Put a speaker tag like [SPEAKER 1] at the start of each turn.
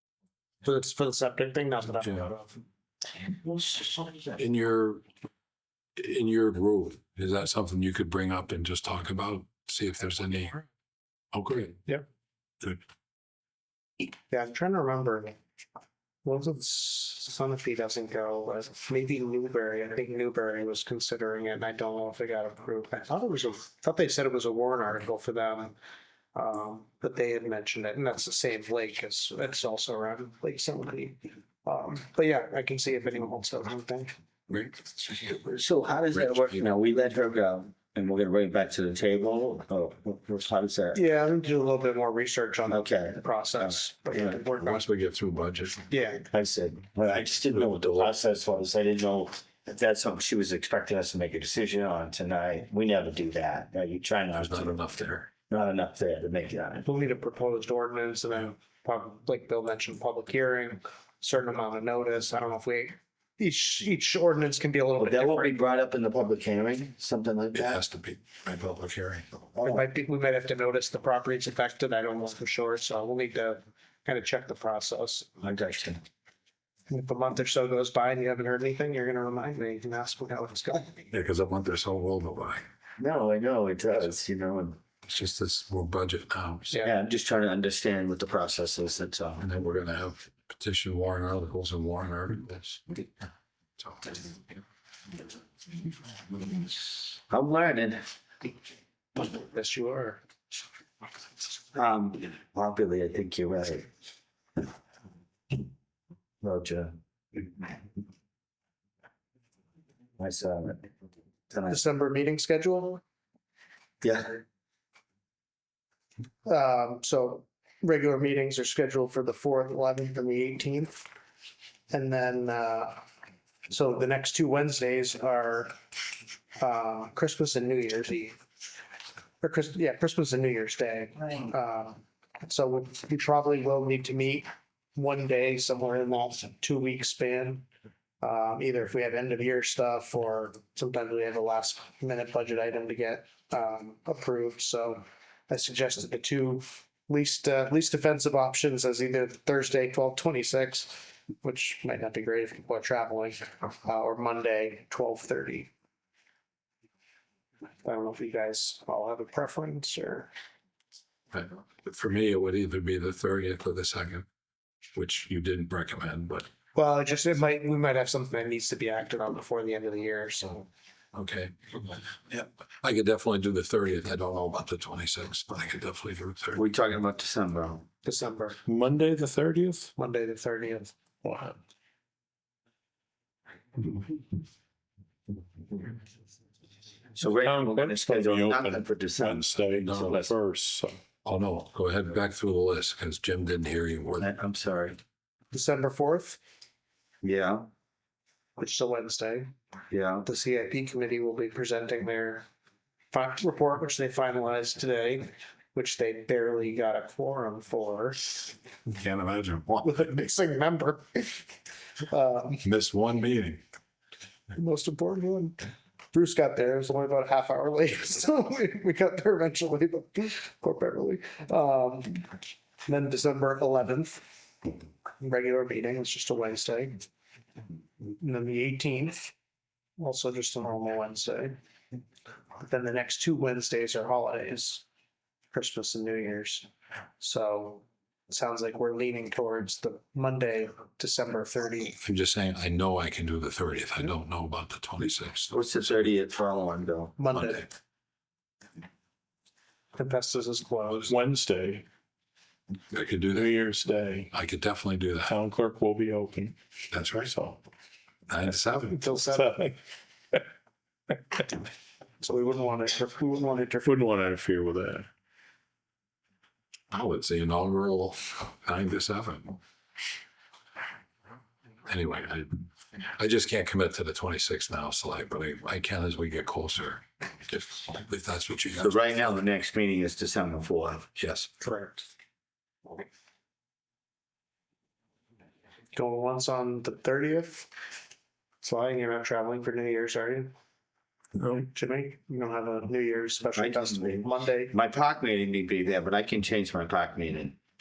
[SPEAKER 1] For the, for the septic thing, not that I'm
[SPEAKER 2] Yeah.
[SPEAKER 1] aware of.
[SPEAKER 2] In your, in your rule, is that something you could bring up and just talk about? See if there's any, oh, great.
[SPEAKER 1] Yeah, I'm trying to remember. What was Sunapee doesn't go, maybe Newberry, I think Newberry was considering it and I don't know if it got approved. I thought it was, a I thought they said it was a warrant article for them. Um, but they had mentioned it and that's the same lake as, it's also around Lake Sunapee. Um, but yeah, I can see if anyone else has anything.
[SPEAKER 2] Great.
[SPEAKER 3] So how does that
[SPEAKER 2] Rich
[SPEAKER 3] work
[SPEAKER 2] people.
[SPEAKER 3] now? We let her go and we're gonna bring it back to the table? Oh, how does that?
[SPEAKER 1] Yeah, I'm gonna do a little bit more research on the
[SPEAKER 3] Okay,
[SPEAKER 1] process. but
[SPEAKER 3] Yeah.
[SPEAKER 1] we're not-
[SPEAKER 2] Once we get through budget.
[SPEAKER 1] Yeah,
[SPEAKER 3] I said, well, I just didn't know what the process was. I didn't know if that's something she was expecting us to make a decision on tonight. We never do that. Are you trying not
[SPEAKER 2] There's not
[SPEAKER 3] to?
[SPEAKER 2] enough there.
[SPEAKER 3] Not enough there to make it on it.
[SPEAKER 1] we'll need a proposed ordinance and then, pub- like Bill mentioned, public hearing, certain amount of notice. I don't know if we, each, each ordinance can be a little
[SPEAKER 3] Well,
[SPEAKER 1] bit
[SPEAKER 3] that will be
[SPEAKER 1] different.
[SPEAKER 3] brought up in the public hearing, something like
[SPEAKER 2] It
[SPEAKER 3] that.
[SPEAKER 2] has to be by public hearing.
[SPEAKER 1] We
[SPEAKER 3] Oh,
[SPEAKER 1] might, be- we might have to notice the properties affected. I don't know for sure, so we'll need to kind of check the process.
[SPEAKER 3] I got you.
[SPEAKER 1] And If a month or so goes by and you haven't heard anything, you're gonna remind me and ask me how it's going.
[SPEAKER 2] Yeah, because a month or so will go by.
[SPEAKER 3] No, I know it does, you know, and
[SPEAKER 2] It's just this, we're budget now. so-
[SPEAKER 1] Yeah.
[SPEAKER 3] yeah, I'm just trying to understand what the process is. That's all.
[SPEAKER 2] And then we're gonna have petition warrant articles and warrant articles. So,
[SPEAKER 3] I'm learning.
[SPEAKER 1] Yes, you are.
[SPEAKER 3] Um, probably, I think you're right. Roger. I saw it. Then I-
[SPEAKER 1] December meeting schedule?
[SPEAKER 3] Yeah,
[SPEAKER 1] Um, so regular meetings are scheduled for the fourth, eleventh and the eighteenth. And then, uh, so the next two Wednesdays are, uh, Christmas and New Year's Eve. Or Chris, yeah, Christmas and New Year's Day. Um, so we- we probably will need to meet one day somewhere in that two week span. Um, either if we have end of year stuff or sometimes we have a last minute budget item to get, um, approved. So I suggested the two least, uh, least offensive options as either Thursday, twelve twenty-six, which might not be great if people are traveling, uh, or Monday, twelve thirty. I don't know if you guys all have a preference or.
[SPEAKER 2] but For me, it would either be the thirtieth or the second, which you didn't recommend, but
[SPEAKER 1] Well, it just, it might, we might have something that needs to be acted on before the end of the year, so.
[SPEAKER 2] okay. Yeah, I could definitely do the thirtieth. I don't know about the twenty-sixth, but I could definitely do the thirtieth.
[SPEAKER 3] we talking about December.
[SPEAKER 1] December,
[SPEAKER 2] Monday, the thirtieth?
[SPEAKER 1] Monday, the thirtieth.
[SPEAKER 2] Wow.
[SPEAKER 3] So right now,
[SPEAKER 4] Town
[SPEAKER 3] we're gonna
[SPEAKER 4] clerk's gonna be
[SPEAKER 3] schedule
[SPEAKER 4] open
[SPEAKER 3] nothing for December.
[SPEAKER 4] Wednesday,
[SPEAKER 2] No.
[SPEAKER 4] the first, so
[SPEAKER 2] Oh, no, go ahead, back through the list, because Jim didn't hear you. We're-
[SPEAKER 3] I- I'm sorry.
[SPEAKER 1] December fourth,
[SPEAKER 3] Yeah,
[SPEAKER 1] which is a Wednesday,
[SPEAKER 3] yeah.
[SPEAKER 1] the CIP committee will be presenting their fi- report, which they finalized today, which they barely got a quorum for
[SPEAKER 2] Can't imagine. why.
[SPEAKER 1] with a missing member. Um,
[SPEAKER 2] Missed one meeting.
[SPEAKER 1] most important one. Bruce got there. It was only about a half hour late, so we, we got there eventually. But poor Beverly. Um, then December eleventh, regular meeting. It's just a Wednesday. And then the eighteenth, also just a normal Wednesday. But then the next two Wednesdays are holidays, Christmas and New Year's. So it sounds like we're leaning towards the Monday, December thirtieth.
[SPEAKER 2] I'm just saying, I know I can do the thirtieth. I don't know about the twenty-sixth.
[SPEAKER 3] What's the thirtieth following, Bill?
[SPEAKER 1] Monday. The Festus is closed.
[SPEAKER 4] Wednesday,
[SPEAKER 2] I could do
[SPEAKER 4] New
[SPEAKER 2] that.
[SPEAKER 4] Year's Day,
[SPEAKER 2] I could definitely do that.
[SPEAKER 4] town clerk will be open,
[SPEAKER 2] That's right.
[SPEAKER 4] so.
[SPEAKER 2] Nine to seven.
[SPEAKER 1] Until seven,
[SPEAKER 4] Wouldn't
[SPEAKER 1] so we wouldn't want to, we wouldn't want to interfere.
[SPEAKER 4] want to interfere with that.
[SPEAKER 2] Oh, it's the inaugural nine to seven. Anyway, I, I just can't commit to the twenty-sixth now, Sly, but I, I can as we get closer. If, if that's what you
[SPEAKER 3] So
[SPEAKER 2] guys,
[SPEAKER 3] right now, the next meeting is December fourth.
[SPEAKER 2] yes.
[SPEAKER 1] Correct. Going once on the thirtieth. Flying, you're not traveling for New Year's, are you?
[SPEAKER 4] No.
[SPEAKER 1] Jimmy, you don't have a New Year's special
[SPEAKER 3] I don't
[SPEAKER 1] festival
[SPEAKER 3] think-
[SPEAKER 1] Monday?
[SPEAKER 3] My park meeting may be there, but I can change my park meeting